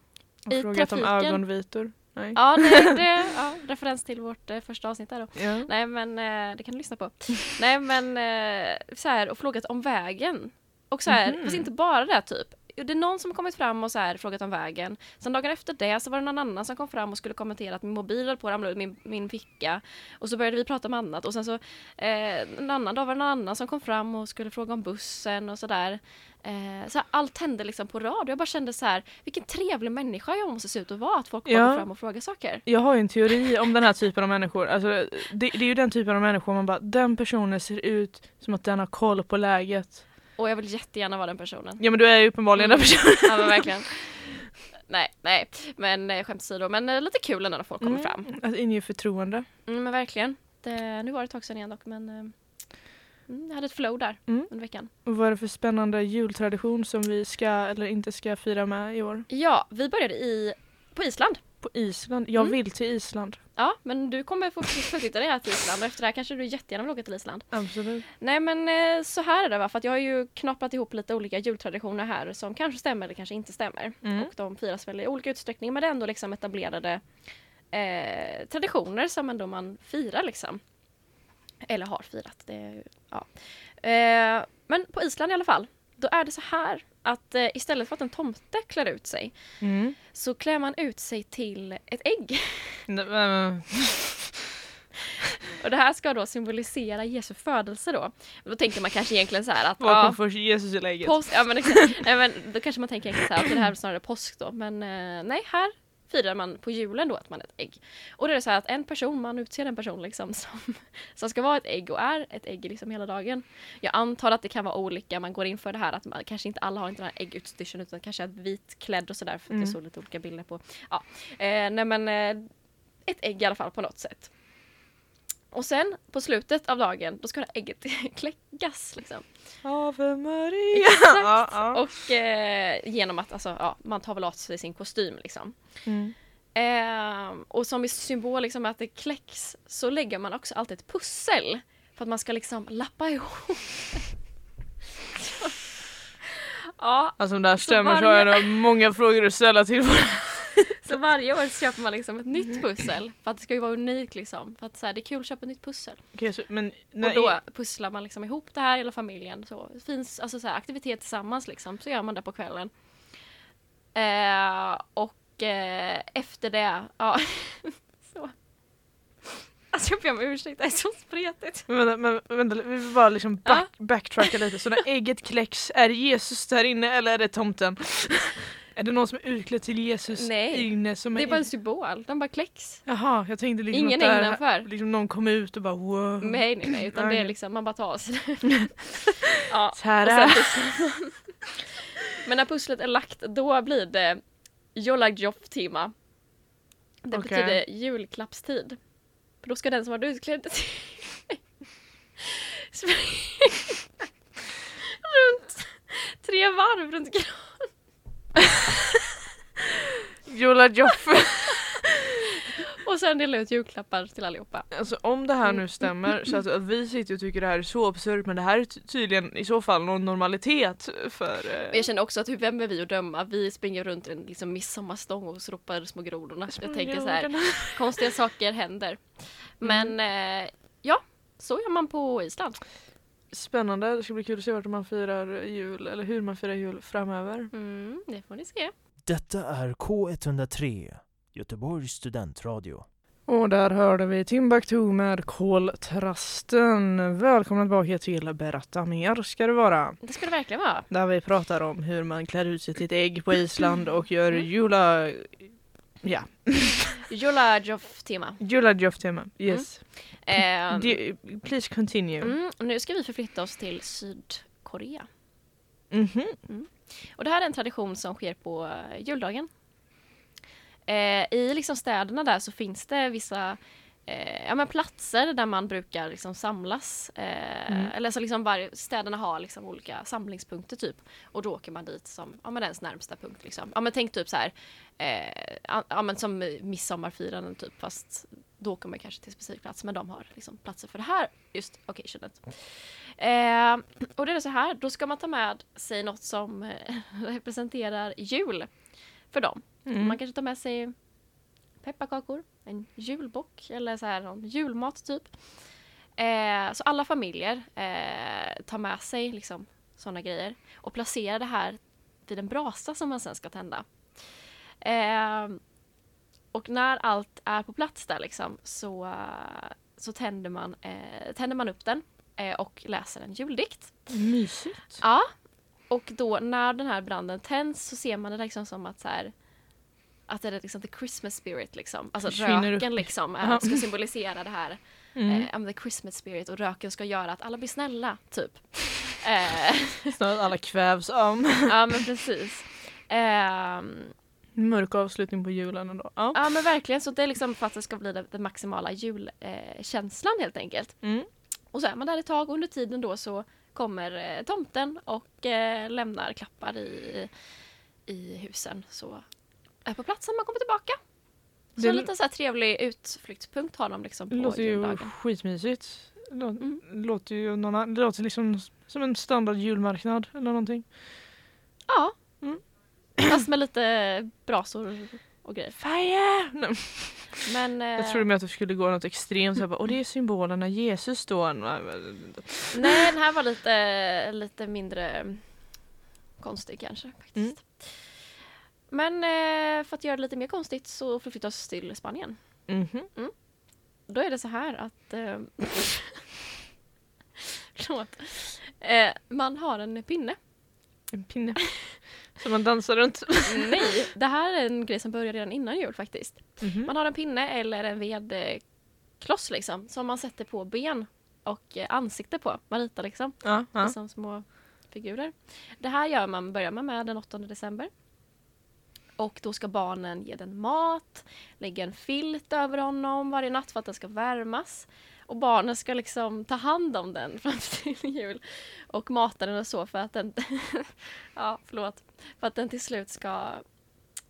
Och I frågat om trafiken. ögonvitor? Nej. Ja, nej, det, ja, referens till vårt eh, första avsnitt där då. Ja. Nej men eh, det kan du lyssna på. Nej men eh, så här, och frågat om vägen. Och så här, Mhm. fast inte bara det typ. Det är någon som har kommit fram och så här, frågat om vägen. Sen dagen efter det så var det någon annan som kom fram och skulle kommentera att min mobil höll på att ramla ur min, min ficka. Och så började vi prata om annat och sen så eh, en annan dag var det någon annan som kom fram och skulle fråga om bussen och sådär. Eh, så här, allt hände liksom på rad och jag bara kände så här, vilken trevlig människa jag måste se ut att vara. Att folk Ja. kommer fram och frågar saker. Jag har ju en teori om den här typen av människor. Alltså, det, det är ju den typen av människor man bara, den personen ser ut som att den har koll på läget. Och jag vill jättegärna vara den personen. Ja men du är ju uppenbarligen den personen. Ja men verkligen. nej, nej. Men eh, skämt åsido, men eh, lite kul ändå när folk kommer Mm. fram. Att inge förtroende. Mm, men verkligen. Det, nu var det ett tag sedan igen dock, men eh, mm, jag hade ett flow där Mm. under veckan. Och vad är det för spännande jultradition som vi ska eller inte ska fira med i år? Ja, vi började i, på Island. På Island? Jag Mm. vill till Island. Ja, men du kommer få förflytta dig här till Island och efter det här kanske du jättegärna vill åka till Island. Absolut. Nej men eh, så här är det va, för att jag har ju knaprat ihop lite olika jultraditioner här som kanske stämmer eller kanske inte stämmer. Mm. Och de firas väl i olika utsträckning men det är ändå liksom etablerade eh, traditioner som ändå man firar liksom. Eller har firat. Det, är ju- ja. eh, men på Island i alla fall, då är det så här att eh, istället för att en tomte klär ut sig Mm. så klär man ut sig till ett ägg. Nej, men- Och det här ska då symbolisera Jesu födelse då. Då tänker man kanske egentligen så här att Vad ja, kom först? Jesus eller ägget? Påsk, ja men exakt. Nej men då kanske man tänker exakt så här, att det här är snarare påsk då. Men eh, nej, här firar man på julen då att man är ett ägg. Och då är det så här att en person, man utser en person liksom som, som ska vara ett ägg och är ett ägg liksom hela dagen. Jag antar att det kan vara olika, man går in för det här att man, kanske inte alla har inte den här äggutstyrseln utan kanske är vitklädd och sådär för att Mm. jag såg lite olika bilder på. Ja, eh, nej men eh, ett ägg i alla fall på något sätt. Och sen på slutet av dagen då ska det här ägget kläckas liksom. Ave Maria! Exakt. Ja, ja. Och eh, genom att alltså, ja, man tar väl av sig sin kostym liksom. Mm. Ehm, och som i symbol liksom, att det kläcks så lägger man också alltid ett pussel. För att man ska liksom lappa ihop. ja, Alltså om det här stämmer så har varje- jag nog många frågor att ställa till våra så varje år så köper man liksom ett nytt pussel. För att det ska ju vara unikt liksom. För att så här, det är kul att köpa ett nytt pussel. Okej, så, men och när, då pusslar man liksom ihop det här hela familjen. Så det finns alltså så här, aktivitet tillsammans liksom. Så gör man det på kvällen. Eh, och eh, efter det, ja. så. Alltså jag ber om ursäkt, det är så spretigt. men, vänta, men, vänta, vi vill bara liksom back, backtracka lite. Så när ägget kläcks, är det Jesus där inne eller är det tomten? är det någon som är utklädd till Jesus Nej, inne som Det är bara en ägg? symbol, den bara kläcks. Jaha, jag tänkte liksom att Ingen det är här- innanför. Liksom någon kom ut och bara wow. Nej nej nej, utan det är Mm. Okej. liksom, man bara tar av sig det. ja, och Tara. sen pusslar man. Men när pusslet är lagt, då blir det Jolajof-tema. Det Okej. betyder julklappstid. För då ska den som varit utklädd till springa runt tre varv runt granen. Jola Joff. Och sen dela ut julklappar till allihopa. Alltså om det här Mm. nu stämmer, så att, att vi sitter och tycker det här är så absurt men det här är ty- tydligen i så fall någon normalitet för... eh, Men jag känner också att hur, vem är vi att döma? Vi springer runt i en liksom, midsommarstång och ropar små grodorna. Jag tänker så här, konstiga saker händer. Men eh, ja, så gör man på Island. Spännande, det ska bli kul att se vart man firar jul eller hur man firar jul framöver. Mm, det får ni se. Detta är K103, Göteborgs studentradio. Och där hörde vi Timbuktu med koltrasten. Välkomna tillbaka till Berätta mer ska det vara. Det ska det verkligen vara. Där vi pratar om hur man klär ut sig till ett ägg på Island och gör jula... Ja, Jolajof-tema. julajofftema. Yes. Eh, Do- please continue. mm, nu ska vi förflytta oss till Sydkorea. Mm. Mhm. Och det här är en tradition som sker på eh, juldagen. Eh, I liksom städerna där så finns det vissa eh, ja, men platser där man brukar liksom samlas. Eh, Mm. Eller så liksom varje, städerna har liksom olika samlingspunkter typ. Och då åker man dit som ja, men ens närmsta punkt. Liksom. Ja, men tänk typ så här, eh, ja, ja, men som eh, midsommarfiranden typ fast då åker man kanske till en specifik plats men de har liksom platser för det här just occasionet. Eh, och det är så här, då ska man ta med sig något som eh, representerar jul för dem. Mm. Man kanske tar med sig pepparkakor, en julbock eller så här någon julmat typ. Eh, så alla familjer eh, tar med sig liksom sådana grejer och placerar det här vid en brasa som man sen ska tända. Eh, och när allt är på plats där liksom så, eh, så tänder, man, eh, tänder man upp den eh, och läser en juldikt. Mysigt. Ja. Och då när den här branden tänds så ser man det liksom som att så här att det är liksom the Christmas spirit liksom. Alltså Försvinner röken upp. liksom Ja. är, ska symbolisera det här. Mm. Eh, I'm the Christmas spirit och röken ska göra att alla blir snälla typ. Eh, Snarare att alla kvävs om. ja men precis. Ehm, Mörk avslutning på julen ändå. Ja. Ja men verkligen, så det är liksom för att det ska bli den den maximala julkänslan eh, känslan helt enkelt. Mm. Och så är man där ett tag och under tiden då så kommer eh, tomten och eh, lämnar klappar i, i husen. Så är på plats när man kommer tillbaka. Så Det en l- liten så här trevlig utflyktspunkt har de liksom på Det låter ju juldagen. skitmysigt. Det lå- Mm. låter ju någon annan, det låter liksom som en standard julmarknad eller någonting. Ja. Mm. Fast med lite brasor och grejer. Fire! Nej, Men, eh, jag trodde mer att det skulle gå något extremt. Så jag bara, och det är symbolerna Jesus står. Nej, men- Nej, den här var lite, lite mindre konstig kanske. faktiskt. Mm. Men eh, för att göra det lite mer konstigt så förflyttas oss till Spanien. Mhm. Då är det så här att... Eh, förlåt. Eh, man har en pinne. En pinne. Som man dansar runt. Nej, det här är en grej som börjar redan innan jul faktiskt. Mhm. Man har en pinne eller en vedkloss liksom som man sätter på ben och eh, ansikte på. Man ritar liksom. Ja, ja. som små figurer. Det här gör man, börjar man med den 8 december. Och då ska barnen ge den mat, lägga en filt över honom varje natt för att den ska värmas. Och barnen ska liksom ta hand om den fram till jul och mata den och så för att den, ja förlåt, för att den till slut ska